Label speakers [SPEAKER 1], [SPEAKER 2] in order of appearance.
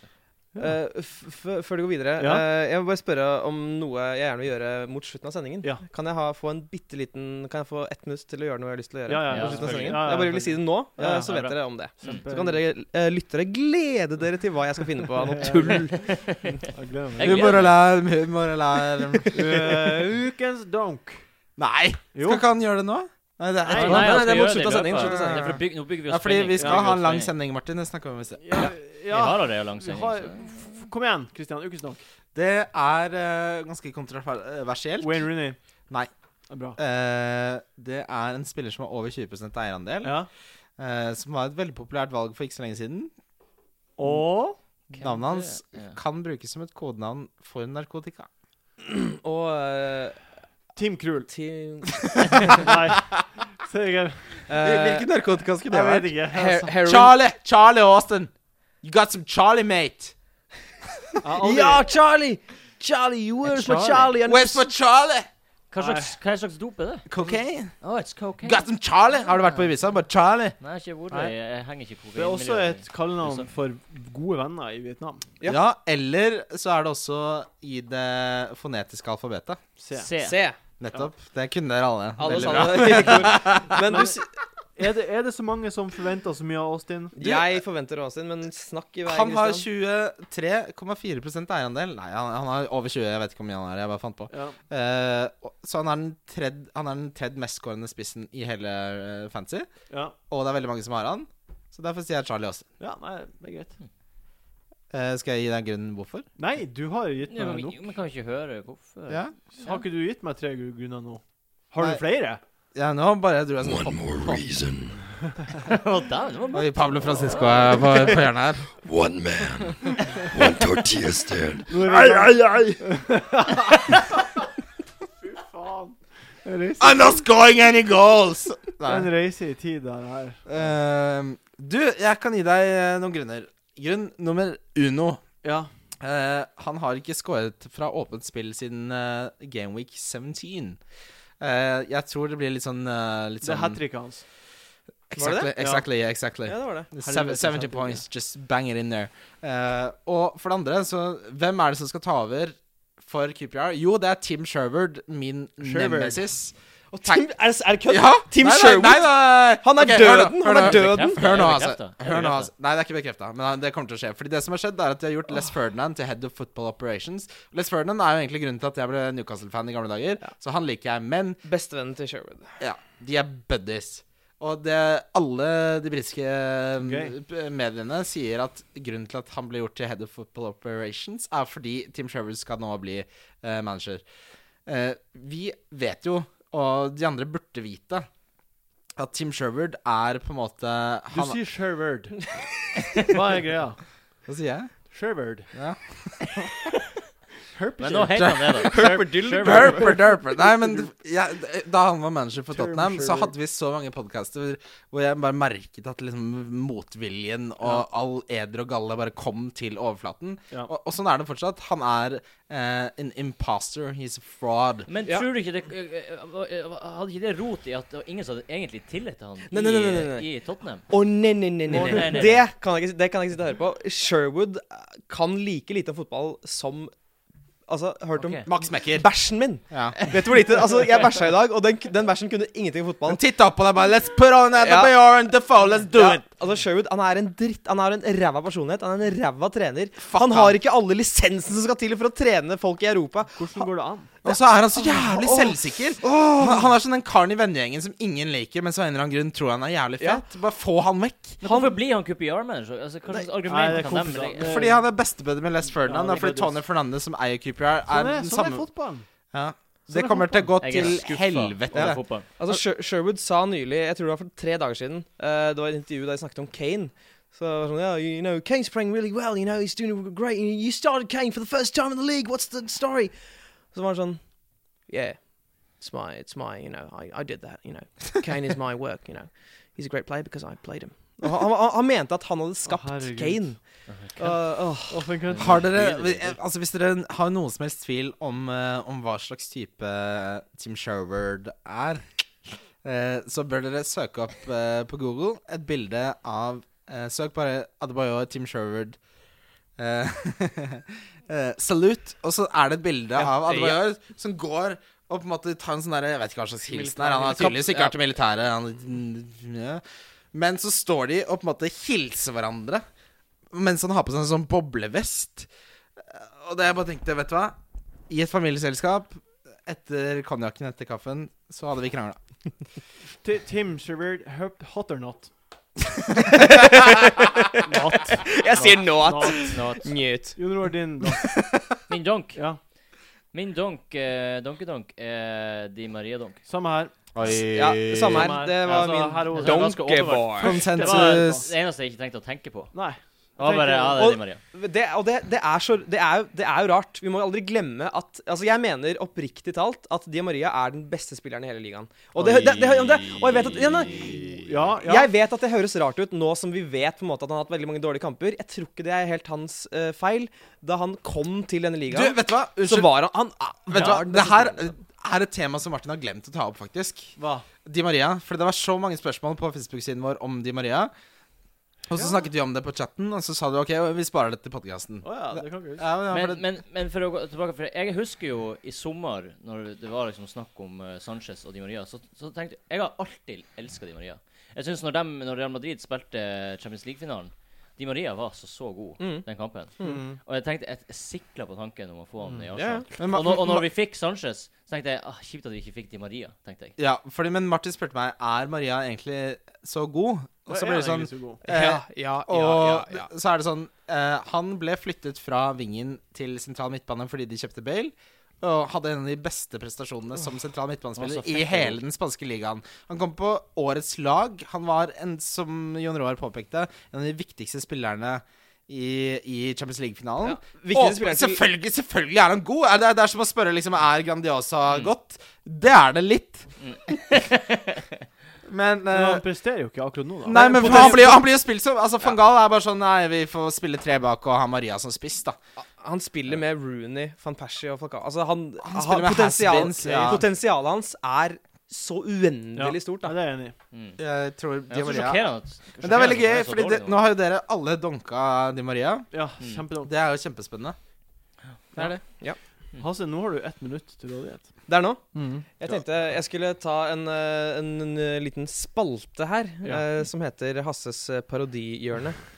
[SPEAKER 1] Eh, f f før du går videre,
[SPEAKER 2] Ja.
[SPEAKER 1] eh, jeg må bare spørre om noe jeg gjerne vil gjøre mot slutten av sendingen.
[SPEAKER 2] Ja.
[SPEAKER 1] Kan jeg ha, få en bitte liten Kan jeg få ett minutt til å gjøre noe jeg har lyst til å gjøre?
[SPEAKER 2] Ja, ja,
[SPEAKER 3] Ja,
[SPEAKER 1] På slutten
[SPEAKER 3] selvfølgelig.
[SPEAKER 1] av sendingen?
[SPEAKER 2] Ja, ja,
[SPEAKER 1] jeg bare vil si det nå, eh,
[SPEAKER 2] Ja, ja,
[SPEAKER 1] så
[SPEAKER 2] ja,
[SPEAKER 1] vet
[SPEAKER 2] bra.
[SPEAKER 1] dere om det.
[SPEAKER 3] Kjempe-
[SPEAKER 1] Så kan dere eh, lyttere glede dere til hva jeg skal finne på av noe tull.
[SPEAKER 2] Jeg gleder meg.
[SPEAKER 3] Jeg gleder
[SPEAKER 4] Humor og larm, humor og larm.
[SPEAKER 2] Eh, ukens donk.
[SPEAKER 4] Nei!
[SPEAKER 2] Jo.
[SPEAKER 4] Skal ikke han gjøre det nå? Nei, det
[SPEAKER 3] Nei, nei,
[SPEAKER 4] er
[SPEAKER 3] altså,
[SPEAKER 1] nei,
[SPEAKER 3] han
[SPEAKER 1] det er
[SPEAKER 3] skal
[SPEAKER 1] mot
[SPEAKER 3] gjøre i
[SPEAKER 1] slutt av
[SPEAKER 3] løpet.
[SPEAKER 1] sendingen, slutt av
[SPEAKER 3] Ja,
[SPEAKER 4] sendingen.
[SPEAKER 3] for bygger, nå bygger vi
[SPEAKER 4] ja,
[SPEAKER 3] oss
[SPEAKER 4] fordi vi
[SPEAKER 3] spenning.
[SPEAKER 4] skal
[SPEAKER 3] Ja,
[SPEAKER 4] ha en
[SPEAKER 3] vi
[SPEAKER 4] lang
[SPEAKER 3] spenning.
[SPEAKER 4] sending, Martin. Det snakker vi om i sted.
[SPEAKER 2] Ja,
[SPEAKER 3] Vi
[SPEAKER 2] ja.
[SPEAKER 3] har allerede lang
[SPEAKER 2] Vi
[SPEAKER 3] sending.
[SPEAKER 2] har,
[SPEAKER 3] så-
[SPEAKER 2] f- kom igjen, Kristian. Ukens donk.
[SPEAKER 4] Det er eh, ganske kontroversielt.
[SPEAKER 2] Wayne Rooney.
[SPEAKER 4] Nei.
[SPEAKER 2] Det er Bra.
[SPEAKER 4] Eh, det er en spiller som har over 20 eierandel.
[SPEAKER 2] Ja.
[SPEAKER 4] eh, som var et veldig populært valg for ikke så lenge siden.
[SPEAKER 2] Og
[SPEAKER 3] Hvem
[SPEAKER 4] Navnet hans
[SPEAKER 3] det er? Ja.
[SPEAKER 4] kan brukes som et kodenavn for narkotika.
[SPEAKER 1] Og eh,
[SPEAKER 2] Tim Krul.
[SPEAKER 1] til
[SPEAKER 2] Nei. Se, jeg,
[SPEAKER 1] eh,
[SPEAKER 4] narkotika skulle
[SPEAKER 2] jeg vet ikke.
[SPEAKER 1] her- heroin.
[SPEAKER 4] Charlie! Charlie Austin! You got some Charlie, mate!
[SPEAKER 2] Jeg har aldri-
[SPEAKER 1] Ja, Charlie! Charlie, you were for Charlie.
[SPEAKER 3] Charlie.
[SPEAKER 1] and-
[SPEAKER 4] Where's for Charlie?
[SPEAKER 3] Hva slags, hva slags dop er det?
[SPEAKER 4] Cocaine?
[SPEAKER 3] Oh, it's cocaine.
[SPEAKER 4] You got some Charlie? Har du vært på Ibiza? Bare Charlie.
[SPEAKER 3] Nei, ikke hvor
[SPEAKER 2] Nei.
[SPEAKER 3] jeg, jeg henger ikke i kokain.
[SPEAKER 2] Det er også
[SPEAKER 3] miljøet.
[SPEAKER 2] et kallenavn for gode venner i Vietnam.
[SPEAKER 1] Ja.
[SPEAKER 4] Ja. eller så er det også i det fonetiske alfabetet.
[SPEAKER 2] Se.
[SPEAKER 3] Se.
[SPEAKER 1] Se.
[SPEAKER 4] Nettopp. Det kunne dere alle.
[SPEAKER 1] Alle
[SPEAKER 4] Veldig bra.
[SPEAKER 1] sammen. Men du, s-
[SPEAKER 2] Er det, er det så mange som forventer så mye av Austin?
[SPEAKER 1] jeg forventer Åsin, men snakk i vei.
[SPEAKER 4] Han har
[SPEAKER 1] Christian.
[SPEAKER 4] 23,4 eierandel. Nei, han, han har over 20. Jeg vet ikke hvor mye han er. Jeg bare fant på.
[SPEAKER 2] Ja.
[SPEAKER 4] Eh, og- så han er den tredje, han er den tredje mest skårende spissen i hele eh, fantasy.
[SPEAKER 2] Ja,
[SPEAKER 4] Og det er veldig mange som har han. Så derfor sier jeg Charlie Austin.
[SPEAKER 2] ja nei, det er greit.
[SPEAKER 4] Eh, skal jeg gi deg grunnen hvorfor?
[SPEAKER 2] Nei, du har jo gitt
[SPEAKER 3] Ja,
[SPEAKER 2] meg
[SPEAKER 3] men,
[SPEAKER 2] nok.
[SPEAKER 3] men kan ikke høre hvorfor.
[SPEAKER 4] Ja.
[SPEAKER 2] Har ikke du gitt meg tre gru- grunner nå? Har
[SPEAKER 4] Nei.
[SPEAKER 2] du flere?
[SPEAKER 4] ja nå bare dro jeg sånn hopp.
[SPEAKER 5] More reason.
[SPEAKER 3] Å, dæven, det var bra.
[SPEAKER 4] Oi, Pablo Francisco er på, på hjørnet her.
[SPEAKER 5] One man, one tortilla stand.
[SPEAKER 2] Nå er vi i gang. Fy faen. En reise,
[SPEAKER 4] I'm not scoring any goals!
[SPEAKER 2] en reise i tid der her.
[SPEAKER 4] Eh, du, jeg kan gi deg eh, noen grunner. Grunn nummer uno.
[SPEAKER 2] Ja.
[SPEAKER 4] Eh, han har ikke skåret fra åpent spill siden eh, Game Week 17. Eh, jeg tror det blir litt sånn eh, litt
[SPEAKER 2] Det er altså.
[SPEAKER 4] sånn,
[SPEAKER 2] hat tricket hans.
[SPEAKER 1] Var det
[SPEAKER 4] Exactly, exactly, exactly.
[SPEAKER 1] Ja, det var det.
[SPEAKER 4] Seven- 70 points, just bang it in there. Eh, og for det andre, så hvem er det som skal ta over for QPR? Jo, det er Tim Sherwood, min
[SPEAKER 1] Sherwood.
[SPEAKER 4] nemesis. Og
[SPEAKER 1] Tim, er, det- er det kødd?
[SPEAKER 4] Ja!
[SPEAKER 1] Tim
[SPEAKER 4] Nei, nei,
[SPEAKER 1] Sherwood?
[SPEAKER 4] nei, nei, nei.
[SPEAKER 1] Han er
[SPEAKER 4] Ok, hør nå,
[SPEAKER 1] døden,
[SPEAKER 4] hør
[SPEAKER 1] han er
[SPEAKER 4] nå.
[SPEAKER 1] død. Døden?
[SPEAKER 3] Bekreftet, er
[SPEAKER 4] Hør nå,
[SPEAKER 3] det
[SPEAKER 4] altså.
[SPEAKER 3] bekreftet? Er det
[SPEAKER 4] Hør nå,
[SPEAKER 3] bekreftet?
[SPEAKER 4] altså. Nei, det er ikke bekrefta, men det kommer til å skje. Fordi det som har skjedd, er at de har gjort Les Ferdinand til head of football operations. Les Ferdinand er jo egentlig grunnen til at jeg ble Newcastle-fan i gamle dager, så han liker jeg. Men
[SPEAKER 1] Bestevennen til Sherwood.
[SPEAKER 4] ja, de er buddies. Og det, alle de britiske
[SPEAKER 2] Gøy.
[SPEAKER 4] eh, mediene sier at grunnen til at han ble gjort til head of football operations, er fordi Tim Sherwood skal nå bli eh, manager. Eh, vi vet jo, og de andre burde vite, at Tim Sherwood er på en måte
[SPEAKER 2] Du
[SPEAKER 4] han,
[SPEAKER 2] sier Sherward. Hva er greia?
[SPEAKER 4] Hva sier jeg?
[SPEAKER 2] Sherward.
[SPEAKER 4] Ja.
[SPEAKER 2] Herp
[SPEAKER 3] Men nå heter han det, da.
[SPEAKER 2] Sherward.
[SPEAKER 4] Derper, derper. Nei, men ja, da han var manager for
[SPEAKER 2] Sherwood,
[SPEAKER 4] Tottenham, så
[SPEAKER 2] Sherwood.
[SPEAKER 4] hadde vi så mange podcaster hvor jeg bare merket at liksom motviljen og all eder og galle bare kom til overflaten.
[SPEAKER 2] Ja.
[SPEAKER 4] Og, og sånn er det fortsatt. Han er eh, en imposter. He's a fraud.
[SPEAKER 3] Men
[SPEAKER 1] Ja.
[SPEAKER 3] tror du ikke det eh, Hadde ikke det rot i at det var ingen som hadde egentlig tillit til han
[SPEAKER 1] Nei, nei,
[SPEAKER 3] i-
[SPEAKER 1] nei, nei, nei.
[SPEAKER 3] i Tottenham?
[SPEAKER 1] Å, nei, nei, nei, nei,
[SPEAKER 3] Å, nei, nei.
[SPEAKER 1] Det kan jeg ikke, det kan jeg ikke sitte og høre på. Sherwood eh, kan like lite om fotball som Altså, hørt om
[SPEAKER 3] Ok.
[SPEAKER 4] Max Mekker.
[SPEAKER 1] bæsjen min.
[SPEAKER 4] Ja.
[SPEAKER 1] Vet du hvor lite Altså, jeg bæsja i dag, og den, den bæsjen kunne ingenting om fotball.
[SPEAKER 4] Han titta opp på deg bare Let's put on that
[SPEAKER 1] Ja.
[SPEAKER 4] Bayor and Defoe, let's do
[SPEAKER 1] Ja,
[SPEAKER 4] it!
[SPEAKER 1] altså Sherwood han er en dritt Han er en ræva personlighet. Han er en ræva trener. han
[SPEAKER 4] han.
[SPEAKER 1] har ikke alle lisensen som skal til for å trene folk i Europa.
[SPEAKER 2] Hvordan går det an?
[SPEAKER 4] Og så er han så jævlig
[SPEAKER 1] Åh.
[SPEAKER 4] selvsikker. Han, han er sånn den karen i vennegjengen som ingen liker, men som av en eller annen grun tror han er jævlig
[SPEAKER 1] Ja.
[SPEAKER 4] fett. Bare få han vekk.
[SPEAKER 3] Men hvorfor blir han QPR-manager? Altså, hva slags
[SPEAKER 2] Nei, det
[SPEAKER 3] argument
[SPEAKER 2] er
[SPEAKER 3] kan de
[SPEAKER 2] kompiser.
[SPEAKER 3] legge?
[SPEAKER 2] Det-
[SPEAKER 4] Fordi han er bestebuddy med Les Ferdinand,
[SPEAKER 2] Ja,
[SPEAKER 4] og fordi
[SPEAKER 2] det er
[SPEAKER 4] Tony Fernandez, som eier QPR, er
[SPEAKER 2] Sånn er, sånn
[SPEAKER 4] den
[SPEAKER 2] er
[SPEAKER 4] samme
[SPEAKER 2] fotballen.
[SPEAKER 4] ja.
[SPEAKER 2] Sånn
[SPEAKER 4] Det
[SPEAKER 2] er
[SPEAKER 4] kommer til å gå
[SPEAKER 3] Jeg er
[SPEAKER 4] til
[SPEAKER 3] skuffa
[SPEAKER 4] helvete.
[SPEAKER 3] over fotball.
[SPEAKER 1] Altså Sher- Sherwood sa nylig, jeg tror det var for tre dager siden eh, Det var et intervju der de snakket om Kane. Så det var sånn, yeah, you know, Kane's playing really well, you know, he's doing great. You you started Kane for the first time in the league, what's the story? Så var han sånn Yeah, it's my, it's my, you know, I, I did that, you know. Kane is my work, you know. He's a great player because I played him. Og Han, han, han mente at han hadde skapt
[SPEAKER 2] herregud.
[SPEAKER 1] Kane. Uh, åh.
[SPEAKER 2] Å, for en kødd.
[SPEAKER 4] Har dere,
[SPEAKER 2] eh,
[SPEAKER 4] altså Hvis dere har noen som helst tvil om, eh, om hva slags type eh, Tim Sherwood er, eh, så bør dere søke opp eh, på Google et bilde av eh, Søk bare Adebayo Tim Sherwood eh, eh, Salute. Og så er det et bilde av Adebayo som går og på en måte tar en sånn der Jeg vet ikke hva slags hilsen er. Han har tydeligvis ikke vært i militæret. Han, ja. Men så står de og på en måte hilser hverandre mens han har på seg en sånn boblevest. Og det jeg bare tenkte, vet du hva? I et familieselskap, etter konjakken etter kaffen, så hadde vi krangla.
[SPEAKER 2] Ti- Tim Sherward, hot- hot or not?
[SPEAKER 1] Jeg sier not.
[SPEAKER 3] Not.
[SPEAKER 1] Njut.
[SPEAKER 2] Jon Roar, din da.
[SPEAKER 3] Min donk,
[SPEAKER 2] Ja,
[SPEAKER 3] min donk, eh, donkedonk, er Di Maria-donk.
[SPEAKER 2] samme her.
[SPEAKER 1] Ja, samme her. Det var
[SPEAKER 2] Altså,
[SPEAKER 1] min
[SPEAKER 2] her er ordet.
[SPEAKER 1] donkeybar.
[SPEAKER 4] Konsensus.
[SPEAKER 3] Det eneste jeg ikke tenkte å tenke på.
[SPEAKER 2] Nei.
[SPEAKER 3] Det var bare, ja, det er Di Maria.
[SPEAKER 1] Det, og det, det, er så, det, er, jo- det er jo rart. Vi må aldri glemme at Altså, jeg mener oppriktig talt at Di Maria er den beste spilleren i hele ligaen. Og, det, det, det, og, det, og jeg vet at ja, nei,
[SPEAKER 2] Ja, ja.
[SPEAKER 1] Jeg vet at det høres rart ut nå som vi vet på en måte at han har hatt veldig mange dårlige kamper. Jeg tror ikke det er helt hans eh, feil. Da han kom til denne
[SPEAKER 4] Du,
[SPEAKER 1] ligaen,
[SPEAKER 4] vet du hva?
[SPEAKER 1] så
[SPEAKER 4] Unnskyld.
[SPEAKER 1] var han, han
[SPEAKER 4] Vet du hva? Det her er et tema som Martin har glemt å ta opp, faktisk.
[SPEAKER 2] Hva?
[SPEAKER 4] Di Maria. For det var så mange spørsmål på Facebook-siden vår om Di Maria. Og så snakket vi om det på chatten, og så sa du OK, vi sparer det til podkasten.
[SPEAKER 2] Å ja, det kan ikke huske.
[SPEAKER 4] Ja, men, ja,
[SPEAKER 3] Men,
[SPEAKER 4] for det-
[SPEAKER 3] men, men for å gå tilbake For jeg husker jo i sommer, når det var liksom snakk om eh, Sanchez og Di Maria, så, så tenkte jeg Jeg har alltid elska Di Maria. Jeg synes når, dem, når Real Madrid spilte Champions League-finalen Di Maria var så så god
[SPEAKER 4] Mm.
[SPEAKER 3] den kampen. Og jeg tenkte Jeg sikla på tanken om å få
[SPEAKER 4] Mm.
[SPEAKER 3] han i Arsenal.
[SPEAKER 4] Men Ma-
[SPEAKER 3] og, når, og
[SPEAKER 4] Ma-
[SPEAKER 3] når vi fikk Sanchez, så tenkte jeg ah, kjipt at vi ikke fikk Di Maria. tenkte jeg
[SPEAKER 4] ja, fordi, men Martin spurte meg Er Maria egentlig så god. Og så
[SPEAKER 2] Da er
[SPEAKER 4] ble
[SPEAKER 2] han
[SPEAKER 4] det sånn
[SPEAKER 2] egentlig så god.
[SPEAKER 4] eh,
[SPEAKER 1] ja,
[SPEAKER 4] Og så er det sånn eh, Han ble flyttet fra vingen til sentral midtbane fordi de kjøpte Bale. Og hadde en av de beste prestasjonene som sentral
[SPEAKER 3] Det var
[SPEAKER 4] midtbanespiller
[SPEAKER 3] så fett,
[SPEAKER 4] i hele den spanske ligaen. Han kom på årets lag. Han var, en, som Jon Roar påpekte, en av de viktigste spillerne i, i Champions League-finalen.
[SPEAKER 1] viktigste
[SPEAKER 4] Og
[SPEAKER 1] spiller til-
[SPEAKER 4] selvfølgelig, selvfølgelig er han god! Er det, det er som å spørre liksom, er Grandiosa godt. Det er det litt. Men
[SPEAKER 2] Men
[SPEAKER 4] eh,
[SPEAKER 2] han presterer jo ikke akkurat nå, da.
[SPEAKER 4] Nei, men
[SPEAKER 1] Potensielt-
[SPEAKER 4] han blir, jo- han blir jo spilt som Altså, Van Gaal er bare sånn Nei, vi får spille tre bak og ha Maria som spiss, da.
[SPEAKER 1] Han spiller med Rooney, Van Persie og Falcao. Altså, han,
[SPEAKER 4] spiller med
[SPEAKER 1] potensial-
[SPEAKER 4] has-beens, ja.
[SPEAKER 1] Potensialet hans er så uendelig stort,
[SPEAKER 2] Ja,
[SPEAKER 1] da.
[SPEAKER 2] det er jeg enig i.
[SPEAKER 3] Mm.
[SPEAKER 4] Jeg tror
[SPEAKER 3] Men det
[SPEAKER 4] Di
[SPEAKER 3] er så
[SPEAKER 4] Maria
[SPEAKER 3] sjokkerende at
[SPEAKER 4] Men det er veldig gøy,
[SPEAKER 3] sjokkerende at
[SPEAKER 4] for
[SPEAKER 3] den er så dårlig
[SPEAKER 4] nå har jo dere alle donka Di Maria.
[SPEAKER 2] Ja,
[SPEAKER 3] Mm.
[SPEAKER 2] kjempedumt.
[SPEAKER 4] Det er jo kjempespennende.
[SPEAKER 1] Det er det. Ja.
[SPEAKER 2] Hasse, nå har du ett minutt til rådighet.
[SPEAKER 1] Det er nå.
[SPEAKER 4] Mm.
[SPEAKER 1] Jeg tenkte jeg skulle ta en, eh, en, en liten spalte her,
[SPEAKER 2] Ja.
[SPEAKER 1] eh, som heter Hasses eh, parodihjørne.